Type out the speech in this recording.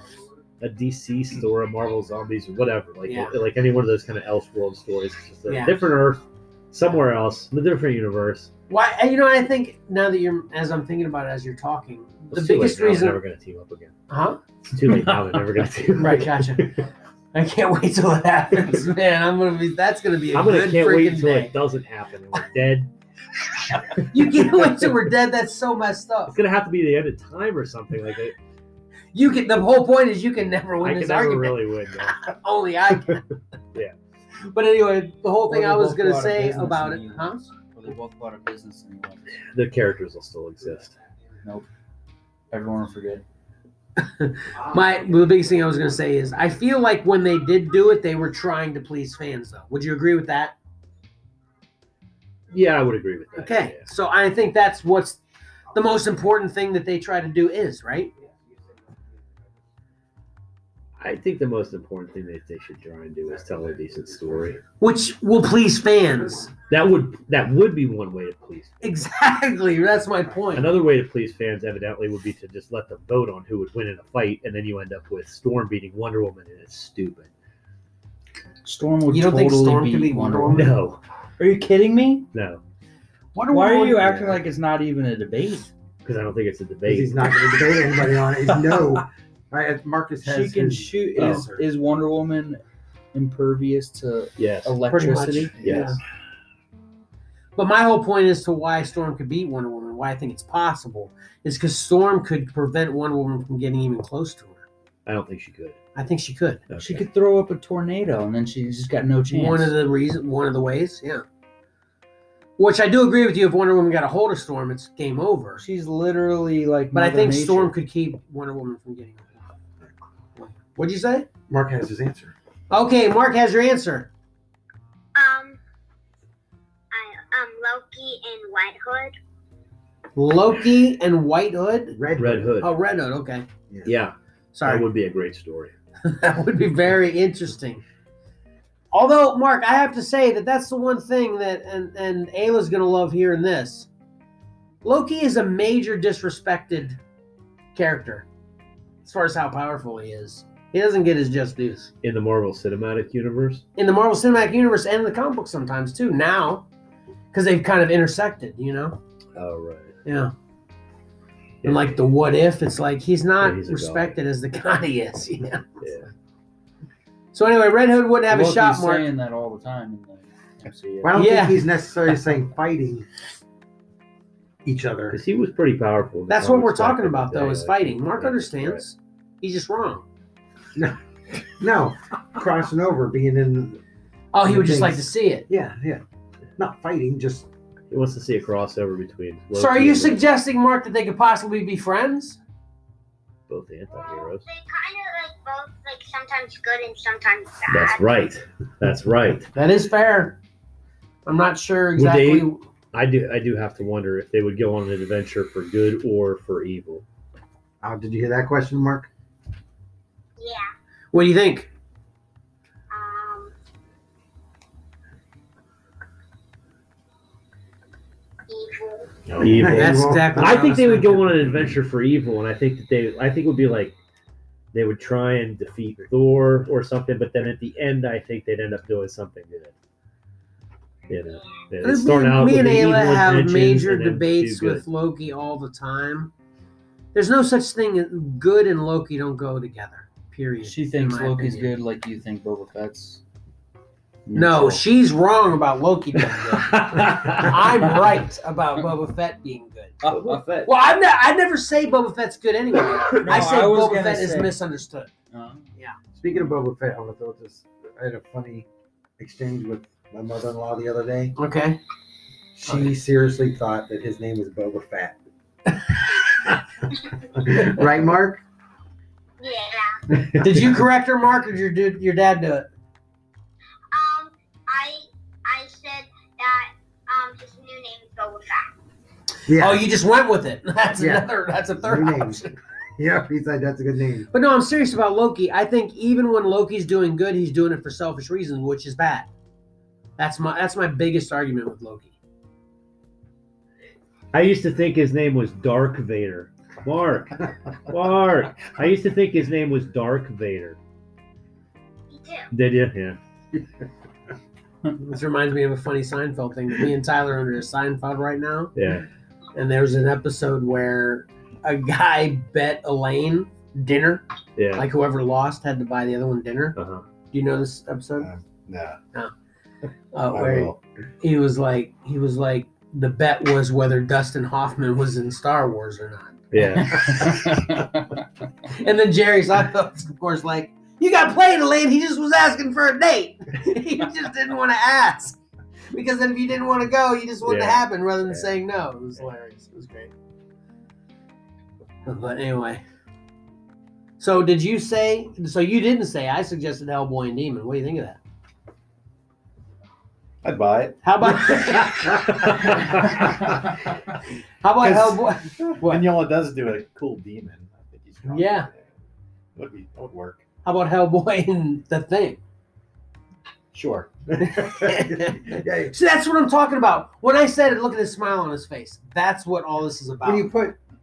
a DC story, a Marvel Zombies, whatever. Like Yeah. like any one of those kind of Elseworld stories. It's just a Yeah. different Earth, somewhere else, in a different universe. Why? and You know, I think now that you're, as I'm thinking about it, as you're talking, the It's too biggest late now, They're reason, never gonna team up again. huh? It's too late now. They're never gonna team up. Right, gotcha. I can't wait till it happens, man. I'm gonna be. That's gonna be a I'm gonna good can't wait freaking until day. it doesn't happen. and We're dead. You can't wait till we're dead. That's so messed up. It's gonna have to be the end of time or something. Like that. You can. The whole point is you can never win I can this never argument. really win. though. Only I can. Yeah. But anyway, the whole thing Or I they was both gonna bought a say business about it, and he huh? wants- Or they both bought a business and he wants- The characters will still exist. Nope. Everyone will forget. My the biggest thing I was gonna say is I feel like when they did do it, they were trying to please fans, though. Would you agree with that? Yeah, I would agree with that. Okay, yeah. so I think that's what's the most important thing that they try to do is right. I think the most important thing that they should try and do is tell a decent story. Which will please fans. That would that would be one way to please. Exactly. That's my point. Another way to please fans, evidently, would be to just let them vote on who would win in a fight, and then you end up with Storm beating Wonder Woman, and it's stupid. Storm would You don't totally think Storm beat can beat Wonder Woman? No, Are you kidding me? no, Why are you acting Yeah. like it's not even a debate? because I don't think it's a debate. He's not going to debate anybody on it. He's no. I, Marcus She has. can his- shoot. Oh. Is, is Wonder Woman impervious to yes, electricity? yes. But my whole point as to why Storm could beat Wonder Woman, why I think it's possible, is because Storm could prevent Wonder Woman from getting even close to her. I don't think she could. I think she could. She Okay. could throw up a tornado and then she's just got no chance. One of the reason, one of the ways, yeah. Which I do agree with you. If Wonder Woman got a hold of Storm, it's game over. She's literally like. But I Mother think Nature. Storm could keep Wonder Woman from getting. What'd you say? Mark has his answer. Okay, Mark has your answer. Um, I, um, Loki and White Hood. Loki and White Hood. Red. Red Hood. Oh, Red Hood. Okay, Yeah, sorry. that would be a great story. that would be very interesting. Although, Mark, I have to say that that's the one thing that and and Ayla's gonna love hearing this. Loki is a major disrespected character as far as how powerful he is. He doesn't get his just dues in the Marvel Cinematic Universe. in the Marvel Cinematic Universe and in the comic book sometimes too now, because they've kind of intersected. You know, Oh right. yeah. And like the what if, it's like he's not Yeah, he's a god. respected as the god he is. Yeah. Yeah. So anyway, Red Hood wouldn't have Loki's a shot, Mark. saying that all the time in the MCU. Well, I don't Yeah. think he's necessarily saying fighting each other. Because he was pretty powerful. in the That's what we're comics back talking in the about, day, though, is like, fighting. Mark right, understands. He's just wrong. No, crossing over, being in. Oh, he He would just like thinks- to see it. Yeah, yeah. Not fighting, just right. He wants to see a crossover between. Loki so, are you and suggesting, Mark, that they could possibly be friends? both the anti-heroes? They kind of like both, like sometimes good and sometimes bad. That's right. That's right. That is fair. I'm not sure Would they- exactly. I do. I do have to wonder if they would go on an adventure for good or for evil. Oh, did you hear that question, Mark? Yeah. What do you think? Um. Evil. Evil. That's Well, exactly. what I think was they would thinking. go on an adventure for evil, and I think that they. I think it would be like they would try and defeat Thor or something, but then at the end, I think they'd end up doing something good. You know, I mean, they'd start out Uh, me with and the Ayla evil have intentions major and then do debates good. with Loki all the time. There's no such thing as good and Loki don't go together. Period. She thinks in my Loki's opinion. good, like you think Boba Fett's. No, neutral. she's wrong about Loki being good. I'm right about Boba Fett being good. Boba Fett. Well, I'm not, I never say Boba Fett's good anyway. No, uh, I say I was Boba gonna Fett is say- misunderstood. Uh, Speaking of Boba Fett, I want to throw this. I had a funny exchange with my mother-in-law the other day. Okay. She Oh, seriously thought that his name was Boba Fett. right, Mark? Yeah. Did you correct her, Mark, or did your, did your dad do it? Um. I I said that um his new name is Boba Fett. Yeah. Oh, you just went with it. That's Yeah. another. That's a third New name. option. Yeah, Pete's Eye, that's a good name. But no, I'm serious about Loki. I think even when Loki's doing good, he's doing it for selfish reasons, which is bad. That's my that's my biggest argument with Loki. I used to think his name was Dark Vader. Mark, Mark. I used to think his name was Dark Vader. Me too. Did you? Yeah. This reminds me of a funny Seinfeld thing. Me and Tyler are under a Seinfeld right now, Yeah. and there's an episode where a guy bet Elaine dinner, Yeah. like whoever lost had to buy the other one dinner. uh-huh. Do you know this episode? No, Uh, Oh, I where will. he was like, he was like, the bet was whether Dustin Hoffman was in Star Wars or not. Yeah. And then Jerry Seinfeld's, of course, like, you got played, Elaine. He just was asking for a date. he just didn't want to ask. Because then if you didn't want to go, you just wouldn't Yeah. happen rather than Yeah. saying no. It was hilarious. It was great. But anyway. So did you say, so you didn't say, I suggested Hellboy and Demon. What do you think of that? I'd buy it. How about, how about Hellboy? What? Mignola does do a cool demon. I think he's strong. Yeah. Would be that would work. How about Hellboy and the thing? Sure. Yeah, See, that's what I'm talking about. When I said it, look at his smile on his face. That's what all this is about. when you put,